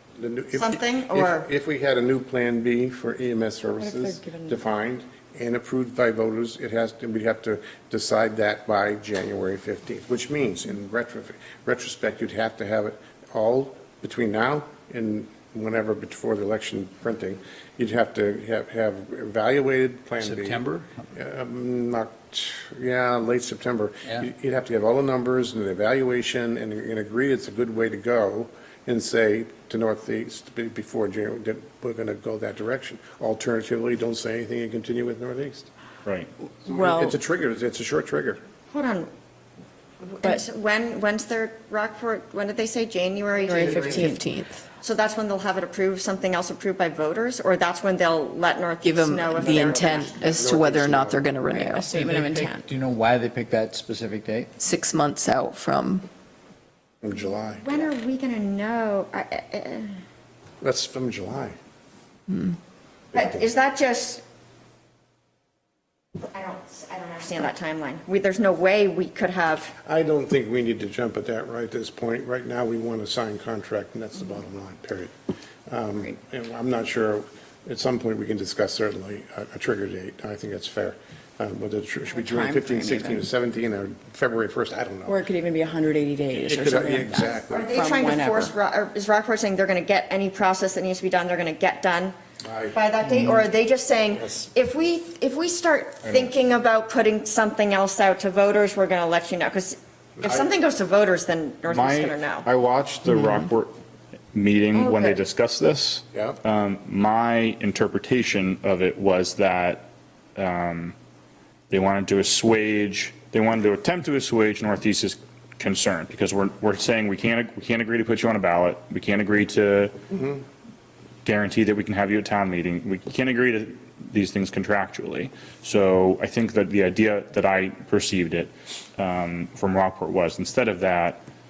The new- if- Something, if- or- If we had a new Plan B for EMS services given- defined and approved by voters, it has, to. we'd have to decide that by January 15th, which means in retro- retrospect, you'd have to have it all between now and whenever before the election printing. You'd have to have, have evaluated Plan B. September? Um, Not, yeah, late September. Yeah. You- You'd have to have all the numbers and an evaluation and, and agree it's a good way to go and say to Northeast be- before January, that we're going to go that direction. Alternatively, don't say anything and continue with Northeast. Right. Well, It's a trigger, it's a short trigger. hold on. But- When, when's their Rockport, when did they say? January? January 15th. So that's when they'll have it approved, something else approved by voters? Or that's when they'll let Give Northeast them know if the they're- intent as to whether or not they're going to renew, A statement of intent. Do you know why they picked that specific date? six months out from, From July. When are we going to know? I- I- I- That's from July. But is that just? I don't, I don't understand that timeline. We, there's no way we could have, I don't think we need to jump at that right this point. Right now, we want to sign contract, and that's the Mm-hmm. bottom line, period. Um, And I'm not sure, at some point, we can discuss certainly a a trigger date. I think that's fair. Um, Whether it should be June Or 15, timeframe 16, or even. 17, or February 1st, I don't know. Or it could even be 180 days It or could- something yeah, like that. Exactly. are they From trying to whenever. force, Ro- or is Rockport saying they're going to get any process that needs to be done, they're going to get done Aye. by that date? Or are they just saying, Yes. if we, if we start thinking about putting something else out to voters, we're going to let you know? Because if I- something goes to voters, then Northeast's going to My, know. Mm-hmm. I watched the Rockport meeting when they Okay. discussed this. Yeah. Um, My interpretation of it was that um, they wanted to assuage, they wanted to attempt to assuage Northeast's concern, because we're, we're saying we can't, we can't agree to put you on a ballot, we can't agree to guarantee that we can have you at town meeting. We can't agree to these things contractually. So I think that the idea that I perceived it um, from Rockport was, instead of that,